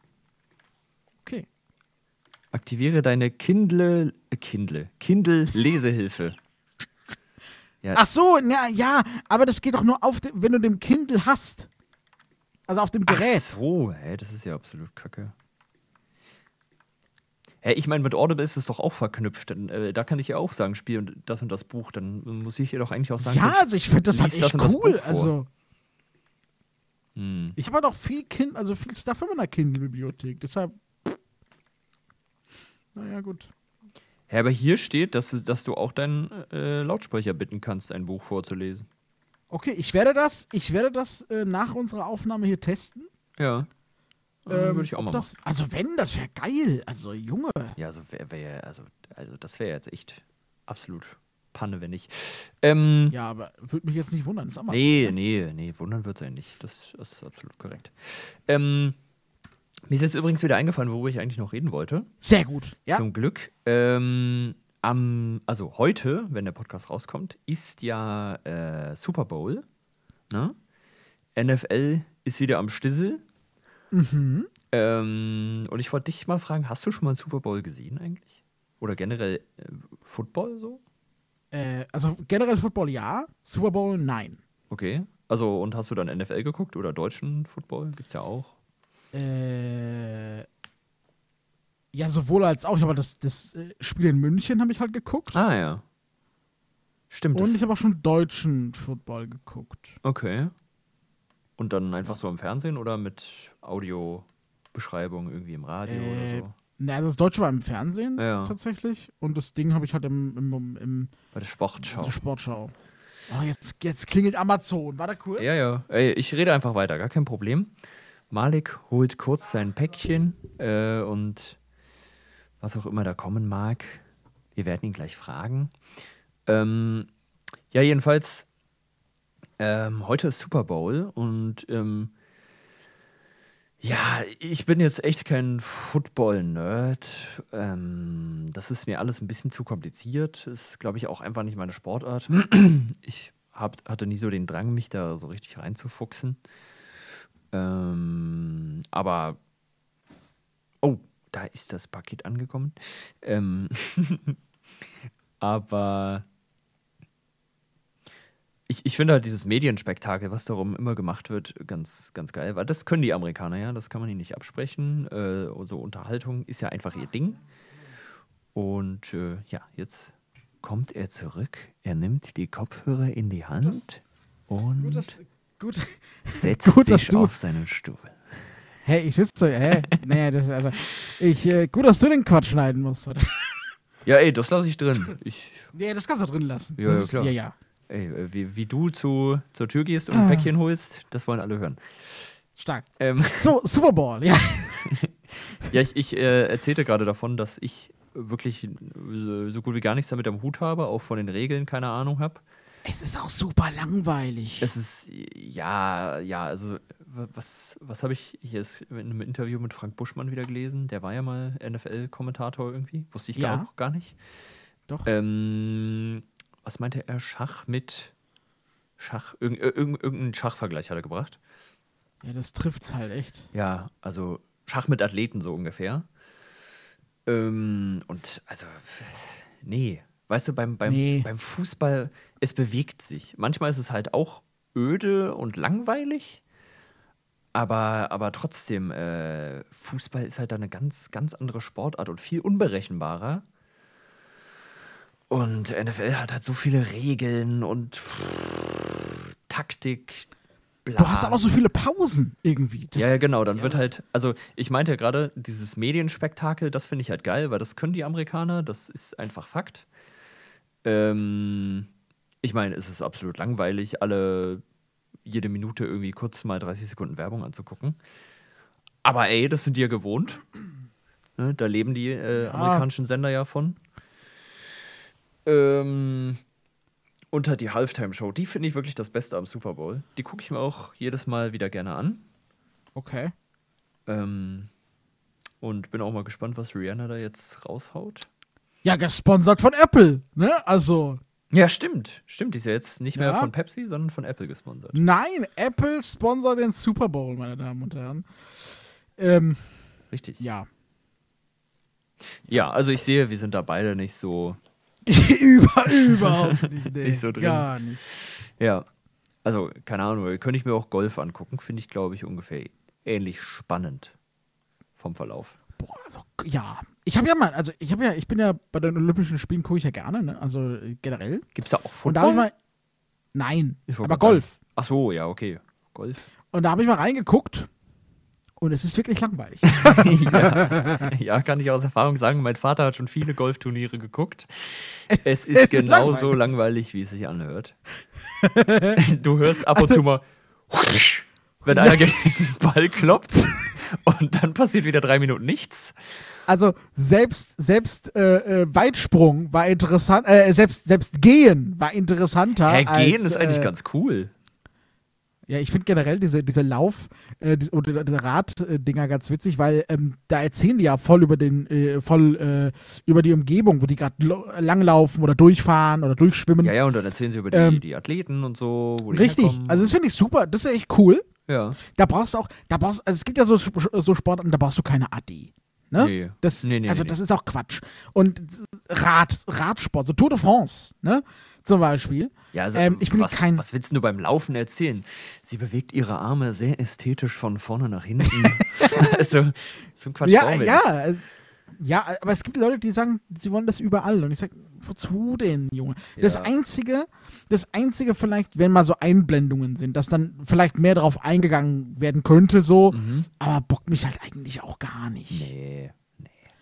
Okay. Aktiviere deine Kindle, äh, Kindle, Kindle-Lesehilfe. Ja, Ach so, na ja, aber das geht doch nur auf, de- wenn du den Kindle hast. Also auf dem Gerät. Ach so, hä, das ist ja absolut kacke. Hä, ich meine, mit Audible ist es doch auch verknüpft. Dann, äh, da kann ich ja auch sagen, spiel und das und das Buch. Dann muss ich ihr doch eigentlich auch sagen, ja, Mensch, also ich finde das halt lies das echt und das cool. Buch vor. also hm, ich habe halt auch viel Kind, also viel Stuff in meiner Kindle-Bibliothek. Deshalb. Naja, gut. Ja, aber hier steht, dass, du- dass du auch deinen äh, Lautsprecher bitten kannst, ein Buch vorzulesen. Okay, ich werde das, ich werde das äh, nach unserer Aufnahme hier testen. Ja. Ähm, Würde ich auch ob mal das, Also wenn, das wäre geil. Also Junge. machen. Ja, also, wär, wär, ja- also, also das wäre jetzt echt absolut Panne, wenn nicht. Ähm, Ja, aber würde mich jetzt nicht wundern. Ist Amazon. Nee, nee, nee, wundern wird es nicht. Das, das ist absolut korrekt. Ähm, mir ist jetzt übrigens wieder eingefallen, worüber ich eigentlich noch reden wollte. Sehr gut. Ja. Zum Glück. Ähm, am, also heute, wenn der Podcast rauskommt, ist ja äh, Super Bowl. Ne? NFL ist wieder am Stissel. Ähm, und ich wollte dich mal fragen, hast du schon mal einen Super Bowl gesehen eigentlich? Oder generell äh, Football so? Äh, also generell Football ja, Super Bowl nein. Okay. Also, und hast du dann NFL geguckt oder deutschen Football? Gibt's ja auch. Äh, ja, sowohl als auch. Ich habe halt das, das äh, Spiel in München habe ich halt geguckt. Ah ja. Stimmt. und das, ich habe auch schon deutschen Football geguckt. okay. Und dann einfach so im Fernsehen oder mit Audiobeschreibung irgendwie im Radio Äh, oder so? Na, also das Deutsche war im Fernsehen Ja. tatsächlich. Und das Ding habe ich halt im, im, im, Bei der Sportschau. im Sportschau. Oh, jetzt, jetzt klingelt Amazon. Warte kurz. Ja, ja. Ey, ich rede einfach weiter, gar kein Problem. Malik holt kurz sein Päckchen äh, und was auch immer da kommen mag. Wir werden ihn gleich fragen. Ähm, ja, jedenfalls, ähm, heute ist Super Bowl und ähm, Ja, ich bin jetzt echt kein Football-Nerd. Ähm, das ist mir alles ein bisschen zu kompliziert. Ist, glaube ich, auch einfach nicht meine Sportart. Ich hab, hatte nie so den Drang, mich da so richtig reinzufuchsen. Ähm, aber. Oh, da ist das Paket angekommen. Ähm, aber. Ich, ich finde halt dieses Medienspektakel, was darum immer gemacht wird, ganz, ganz geil. Weil das können die Amerikaner ja, das kann man ihnen nicht absprechen. Äh, so Unterhaltung ist ja einfach ihr Ding. Und äh, ja, jetzt kommt er zurück. Er nimmt die Kopfhörer in die Hand und Gut, dass, gut. setzt gut, dass sich du- auf seinen Stuhl. Hey, ich sitze so, hä? naja, das ist also. Ich, äh, gut, dass du den Quatsch schneiden musst. Oder? Ja, ey, das lasse ich drin. Ich, Nee, das kannst du drin lassen. Ja, das ja, ist, klar. ja, ja. ey, äh, wie, wie du zu, zur Tür gehst und ein Päckchen holst, das wollen alle hören. Stark. Ähm, So, Super Bowl, ja. ja, ich, ich äh, erzählte gerade davon, dass ich wirklich äh, so gut wie gar nichts damit am Hut habe, auch von den Regeln keine Ahnung habe. Es ist auch super langweilig. Es ist, ja, ja, also, wa- was, was habe ich hier ist in einem Interview mit Frank Buschmann wieder gelesen? Der war ja mal NFL-Kommentator irgendwie. Wusste ich Ja. gar, auch gar nicht. Doch. Ähm, was meinte er? Schach mit Schach? Irg ir- irg irgendeinen Schachvergleich hat er gebracht. Ja, das trifft's halt echt. Ja, also Schach mit Athleten so ungefähr. Ähm, und also, nee. Weißt du, beim, beim, Nee. beim Fußball, es bewegt sich. Manchmal ist es halt auch öde und langweilig. Aber, aber trotzdem, äh, Fußball ist halt da eine ganz, ganz andere Sportart und viel unberechenbarer. Und NFL hat halt so viele Regeln und pff, Taktik. Bla. Du hast auch noch so viele Pausen irgendwie. Das, Ja, ja, genau, dann wird halt, also ich meinte ja gerade, dieses Medienspektakel, das finde ich halt geil, weil das können die Amerikaner, das ist einfach Fakt. Ähm, ich meine, es ist absolut langweilig, alle jede Minute irgendwie kurz mal 30 Sekunden Werbung anzugucken. Aber ey, das sind die ja gewohnt. Ne, da leben die äh, amerikanischen Sender ja von. Ähm, und halt die Halftime-Show, die finde ich wirklich das Beste am Super Bowl. Die gucke ich mir auch jedes Mal wieder gerne an. Okay. Ähm, und bin auch mal gespannt, was Rihanna da jetzt raushaut. Ja, gesponsert von Apple, ne? Also, Ja, stimmt. Stimmt, die ist ja jetzt nicht mehr Ja. von Pepsi, sondern von Apple gesponsert. nein, Apple sponsert den Super Bowl, meine Damen und Herren. Ähm, Richtig. ja. Ja, also ich sehe, wir sind da beide nicht so. Über, überhaupt nicht. Nee, Nicht so drin. Gar nicht. Ja. Also, keine Ahnung, könnte ich mir auch Golf angucken. Finde ich, glaube ich, ungefähr ähnlich spannend vom Verlauf. Boah, also ja. Ich habe ja mal, also ich habe ja, ich bin ja bei den Olympischen Spielen gucke ich ja gerne, ne? Also äh, generell. Gibt es da auch Und da habe ich Football? mal. Nein, Ich wollte aber gerade Golf. Ach so, ja, okay. Golf. Und da habe ich mal reingeguckt und es ist wirklich langweilig. ja. ja, kann ich aus Erfahrung sagen. Mein Vater hat schon viele Golfturniere geguckt. Es ist Es ist genauso langweilig. wie es sich anhört. Du hörst ab und Also zu mal, husch, wenn einer gegen den Ball klopft und dann passiert wieder drei Minuten nichts. Also selbst selbst äh, äh, Weitsprung war interessant, äh, selbst selbst Gehen war interessanter. Herr Gehen als, ist eigentlich äh, ganz cool. Ja, ich finde generell diese diese Lauf äh, dies- oder diese Raddinger ganz witzig, weil ähm, da erzählen die ja voll über den äh, voll äh, über die Umgebung, wo die gerade langlaufen oder durchfahren oder durchschwimmen. Ja, ja, und dann erzählen sie über die, Ähm, die Athleten und so. Wo die Richtig. herkommen. Also das finde ich super, das ist echt cool. ja. Da brauchst du auch, da brauchst also es gibt ja so, so Sportarten, da brauchst du keine AD. Ne? Nee. Das, Nee, nee, also nee, das ist auch Quatsch. Und Rad, Radsport, so Tour de France, ne? Zum Beispiel. Ja, also, ähm, ich bin was, kein. was willst du beim Laufen erzählen? Sie bewegt ihre Arme sehr ästhetisch von vorne nach hinten. also, so ein Quatsch. ja, brauchen wir ja, nicht. es, ja, aber es gibt Leute, die sagen, sie wollen das überall. Und ich sage, wozu denn, Junge? Das Ja. Einzige, das Einzige vielleicht, wenn mal so Einblendungen sind, dass dann vielleicht mehr drauf eingegangen werden könnte, so, aber bockt mich halt eigentlich auch gar nicht. Mhm. Nee.